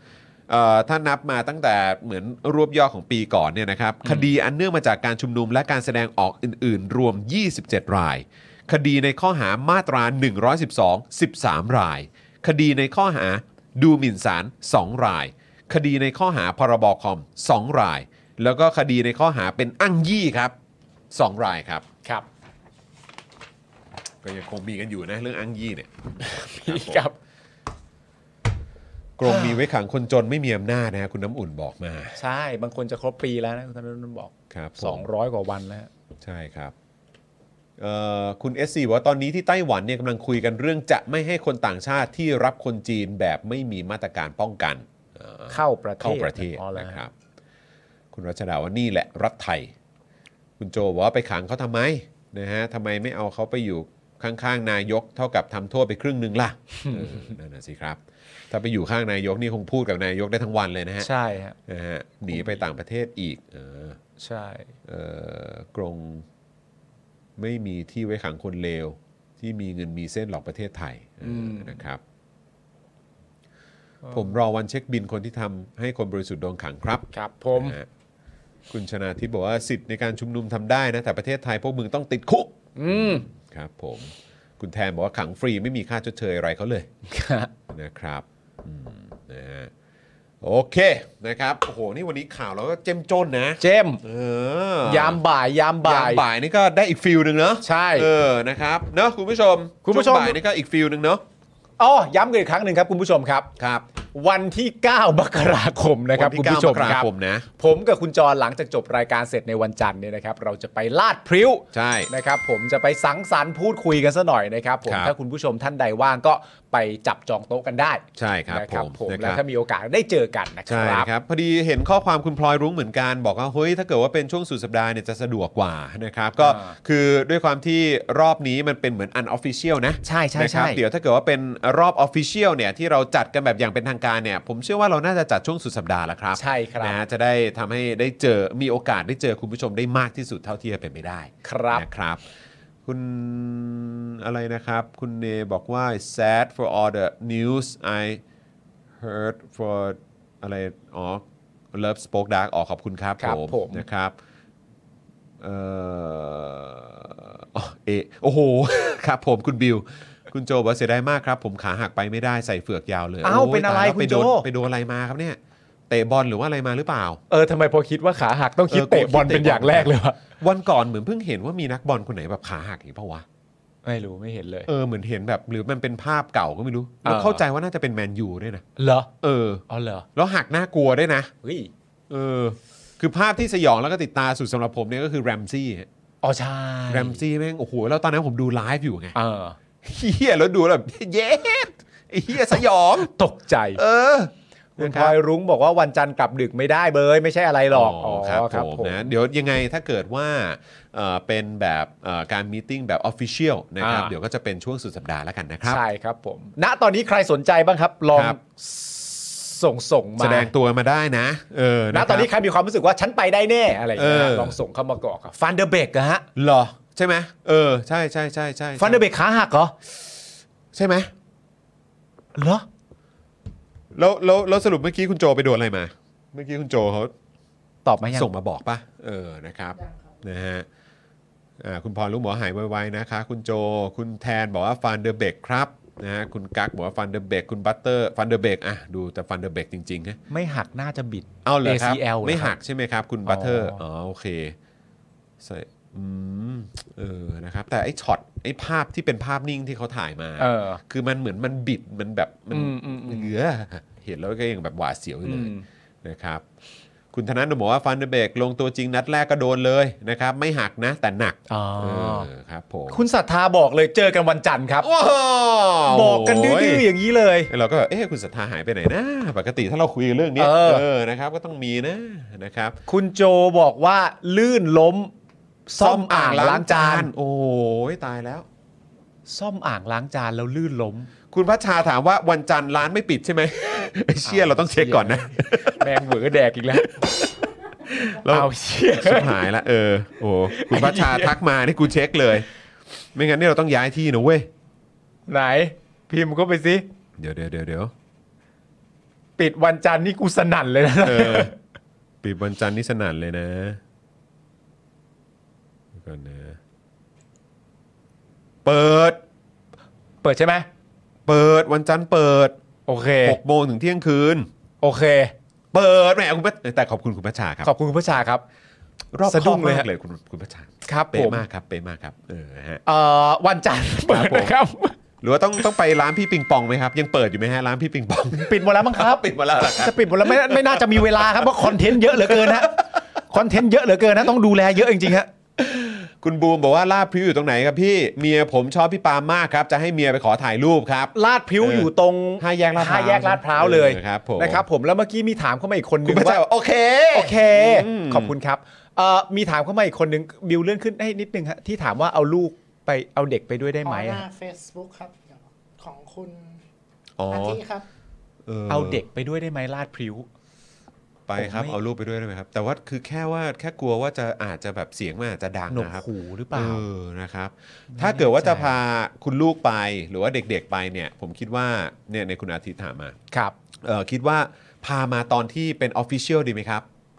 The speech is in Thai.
เอ่อถ้านับมาตั้งแต่เหมือนรวบย่อของปีก่อนเนี่ยนะครับ คดีอันเนื่องมาจากการชุมนุมและการแสดงออกอื่น ๆ รวม 27 ราย คดีในข้อหามาตรา 112 13 ราย คดีในข้อหาดูหมิ่นศาล2ราย คดีในข้อหาพรบคอม 2 ราย แล้วก็คดีในข้อหาเป็นอ้างยี่ครับ 2 รายครับ ครับ ก็ยังคงมีกันอยู่นะ เรื่องอ้างยี่เนี่ย พี่ ครับ กรงมีไว้ขังคนจนไม่มีอำนาจนะฮะคุณน้ำอุ่นบอกมา ใช่ บางคนจะครบปีแล้วนะคุณธนนท์บอก ครับผม สองร้อยกว่าวันแล้ว ใช่ครับเอ่อคุณ SC บอกว่าตอนนี้ที่ไต้หวันเนี่ยกำลังคุยกันเรื่องจะไม่ให้คนต่างชาติที่รับคนจีนแบบไม่มีมาตรการป้องกันเอ่อ เข้าประเทศ เข้าประเทศ อ๋อเหรอฮะ นะครับ คุณรัชดาว่านี่แหละรัฐไทย คุณโจบอกว่าไปขังเขาทำไมนะฮะทำไมไม่เอาเขาไปอยู่ข้างๆนายก เท่ากับทำโทษไปครึ่งหนึ่ง ล่ะเออนั่นน่ะสิครับ ถ้าไปอยู่ข้างนายกนี่คงพูดกับนายกได้ทั้งวันเลยนะฮะ ใช่ฮะ นะฮะหนีไปต่างประเทศอีกเออ ใช่ เอ่อกรงไม่มีที่ไว้ขังคนเลว ที่มีเงินมีเส้นหลอกประเทศไทยเอออนะครับ ผมรอวันเช็คบินคนที่ทำให้คนบริสุทธิ์โดนขังครับ ครับผม นะฮะคุณชนาทิพย์บอกว่าสิทธิ์ในการชุมนุมทำได้นะ แต่ประเทศไทยพวกมึงต้องติดคุก อืม ครับผมคุณแทนบอกว่าขังฟรีไม่มีค่าชดเชยอะไรเขาเลย นะครับอืมนะฮะ โอเคนะครับโอ้โหนี่วันนี้ข่าวเราก็เจ้มจนนะ เจมส์ เออย ามบ่ายยามบ่าย ามบ่ายนี่ก็ได้อีกฟิลหนึ่งเนอะ ใช่ เออนะครับเนอะคุณผู้ชม คุณผู้ชม วงบ่ายนี่ก็อีกฟิลหนึ่งเนอะ อ๋อย้ำกันอีกครั้งหนึ่งครับคุณผู้ชมครับ ครับ วันที่ 9 มกราคมนะครับ วัน คุณ ที่เก้า ผู้ช ม ม กรา ครับ คมนะ ผมกับคุณจรหลังจากจบรายการเสร็จในวันจันทร์เนี่ยนะครับ เราจะไปลาดพริ้ว ใช่ นะครับ ผมจะไปสังสรรค์พูดคุยกันซะหน่อยนะครับผม ครับ ถ้าคุณผู้ชมท่านใดว่างก็ไปจับจองโต๊ะกันได้ ใช่ครับ นะ ผ ครับ ม ผม นะค แล้ว รับ ถ้ามีโอกาสได้เจอกันนะค ใช่ รับ ครับพอดีเห็นข้อความคุณพลอยรุ้งเหมือนกัน บอกว่าเฮ้ยถ้าเกิดว่าเป็นช่วงสุดสัปดาห์เนี่ยจะสะดวกกว่านะครับก็ อ่า คือด้วยความที่รอบนี้มันเป็นเหมือนอันออฟฟิเชียลนะ ใช่ใช่ นะครั ใช่ เดี๋ยวถ้าเกิดว่าเป็นรอบออฟฟิเชียลเนี่ยที่เราจัดกันแบบอย่างเป็นทางการเนี่ยผมเชื่อว่าเราน่าจะจัดช่วงสุดสัปดาห์ละครับ ใช่ครับ นะจะได้ทำให้ได้เจอมีโอกาสได้เจอคุณผู้ชมได้มากที่สุดเท่าที่จะเป็นไปได้ ครับ นะครับคุณอะไรนะครับ คุณเนบอกว่า sad for all the news I heard for อะไร อ๋อ Love Spoke Dark อ๋อขอบคุณครับ ครับ ผม ผม นะครับ เอ่ออ๋อเอะโอ้โห ครับผมคุณบิว คุณโจบอกว่าเสียดายมากครับ ผมขาหักไปไม่ได้ใส่เฟือกยาวเลย อ้าว โย เป็นอะไร ตายแล้ว คุณ ไปโดน โจ ไปโดนอะไรมาครับเนี่ย เตะบอลหรือว่าอะไรมาหรือเปล่า เออทำไมพอคิดว่าขาหักต้องคิด เออกู เตะบอล คิดเตะ เป็นอย่างแรกเลยวะ วันก่อนเหมือนเพิ่งเห็นว่ามีนักบอลคนไหนแบบขาหักอีกเปล่าวะ ไม่รู้ไม่เห็นเลย เออเหมือนเห็นแบบหรือมันเป็นภาพเก่าก็ไม่รู้แล้ว เออ เข้าใจว่าน่าจะเป็นแมนยูด้วยนะ เหรอ เออ อ๋อเหรอ แล้วหักน่ากลัวด้วยนะ เฮ้ย เออคือภาพที่สยองแล้วก็ติดตาสุดสำหรับผมเนี่ยก็คือแรมซี่ อ๋อใช่ แรมซี่แม่งโอ้โหแล้วตอนนั้นผมดูไลฟ์อยู่ไง เออ เฮียแล้วดูแล้วแบบเย้ไอ้เฮียสยอง ตกใจ เออ คุณพลอยรุ้งบอกว่าวันจันทร์กลับดึกไม่ได้เบยไม่ใช่อะไรหรอก อ๋อครับผมนะเดี๋ยวยังไงถ้าเกิดว่าเอ่อเป็นแบบเอ่อการมีตติ้งแบบออฟฟิเชียลนะครับเดี๋ยวก็จะเป็นช่วงสุดสัปดาห์แล้วกันนะครับ ใช่ครับผม ณตอนนี้ใครสนใจบ้างครับ ลอง ครับ ส่งส่งมา แสดงตัวมาได้นะ เอณอะครับ ตอนนี้ใครมีความรู้สึกว่าฉันไปได้แน่อะไรอย่างเงี้ย เออ ลองส่งเข้ามาก่อนครับฟันเดอร์เบกฮะ เหรอใช่ไหมเออใช่ใช่ใช่ใช่ ฟันเดอร์เบกขาหักเหรอ ใช่ไหม เหรอ แล้วแล้วแล้วสรุปเมื่อกี้คุณโจไปโดนอะไรมา เมื่อกี้คุณโจเขา ตอบมายัง ส่งมาบอกปะเออ นะครับ นะฮะอ่าคุณพรลูกหมอหายไวๆนะคะ คุณโจ คุณแทนบอกว่าฟันเดอร์เบกครับนะฮะคุณกั๊กบอกว่าฟันเดอร์เบกคุณบัตเตอร์ฟันเดอร์เบกอ่ะ ดูแต่ฟันเดอร์เบกจริงๆนะ ไม่หักน่าจะบิด เอาเหรอครับ ACL ไม่ เรอค หั รับ กใช่ไหมครับ คุณบัตเตอร์ อ๋ออ๋ อ๋อ โอเคใส่อืม เออ นะครับ แต่ไอ้ช็อต ไอ้ภาพที่เป็นภาพนิ่งที่เขาถ่ายมา เออ คือมันเหมือนมันบิด มันแบบ มัน อืมอืมอืม เหงือ เห็นแล้วก็ยังแบบหวาดเสียวอยู่ อื เลย ม นะครับคุณธนาหนูบอกว่าฟันเดอร์เบกลงตัวจริงนัดแรกก็โดนเลยนะครับ ไม่หักนะ แต่หนัก อ๋อ เออครับผม คุณศรัทธาบอกเลยเจอกันวันจันทร์ครับ ว้าว บอกกันดื้อๆอย่างนี้เลย เราก็แบบเอ๊ะคุณศรัทธาหายไปไหนนะ ปกติถ้าเราคุยกันเรื่องเนี้ย เออ เออนะครับ ก็ต้องมีนะนะครับ คุณโจบอกว่าลื่นล้ม ซ่อมอ่างล้างจาน โอ้ยตายแล้ว ซ่อมอ่างล้างจานแล้วลื่นล้ม คุณพัชชาถามว่าวันจันทร์ร้านไม่ปิดใช่ไหม ไอ้เชี่ยเราต้องเช็คก่อนนะ แมงเหวอแดกอีกแล้ว แล้ว เอาเชี่ย ชิบหายละเออโอ้คุณพัชชาทักมานี่กูเช็คเลย ไม่งั้นนี่เราต้องย้ายที่นะเว้ย ไหน พิมพ์ก็ไปสิ เดี๋ยวเดี๋ยวเดี๋ยวเดี๋ยว ปิดวันจันทร์นี่กูสนั่นเลยนะ เออปิดวันจันทร์นี่สนั่นเลยนะเดี๋ยวก่อนนะ เปิด เปิดใช่ไหม เปิดวันจันทร์เปิด โอเค 6โมงถึงเที่ยงคืน โอเค เปิดแหมคุณพัชแต่ขอบคุณคุณพัชชาครับ ขอบคุณคุณผู้ชาครับ รอบ สะดุ้ง คอบ เลย มา ฮะ กเลยคุณคุณพัชชา ครับผ เป๊ะ ม มากครับเป๊ะมากครับเออฮะ เอ่อวันจันทร์เปิด ครับผม นะครับ หรือว่าต้องต้องไปร้านพี่ปิงปองไหมครับ ยังเปิดอยู่ไหมฮะร้านพี่ปิงปอง ปิดหมดแล้วมั้งครับ ปิดหมดแล้วเหรอครับ จะปิดหมดแล้วไม่ไม่น่าจะมีเวลาครับเพราะคอนเทนต์เยอะเหลือเกินฮะคอนเทนต์เยอะเหลือเกินนะต้องดูแลเยอะจริงๆฮะ คุณบูมบอกว่าลาบพริ้วอยู่ตรงไหนครับพี่เมียผมชอบพี่ปาล์มมากครับ จะให้เมียไปขอถ่ายรูปครับ ลาดพริ้ว เออ อ อยู่ ตรง ห้าแยกลาดพร้าว ห้าแยกลาดพร้าวเลย เออครับผม นะครับ ผมแล้วเมื่อกี้มีถามเข้ามาอีกคนนึ คุณ ง พัชชา ว่า บอกโอเค โอเค อืม ขอบคุณครับเอ่อมีถามเข้ามาอีกคนนึงบิวเลื่อนขึ้นให้นิดนึงฮะที่ถามว่าเอาลูกไปเอาเด็กไปด้วยได้ไหม ขอห อะ น้า Facebook ครับเดี๋ยวของคุณ อ๋อ อาทิครับ เอาเด็กไปด้วยได้ไหมลาดพริ้ว ไปครับ ผมไม่ เอารูปไปด้วยได้ไหมครับ แต่ว่าคือแค่ว่าแค่กลัวว่าจะอาจจะแบบเสียงมันอาจจะดัง หนวก นะครับ หูหรือเป เอ ล่า อนะครับ ถ้าเกิดว่า แน่ใจ จะพาคุณลูกไปหรือว่าเด็กๆไปเนี่ย ผมคิดว่าเนี่ยในคุณอาทิตย์ถามมา ครับ เออคิดว่าพามาตอนที่เป็นออฟฟิเชียลดีไหมครับ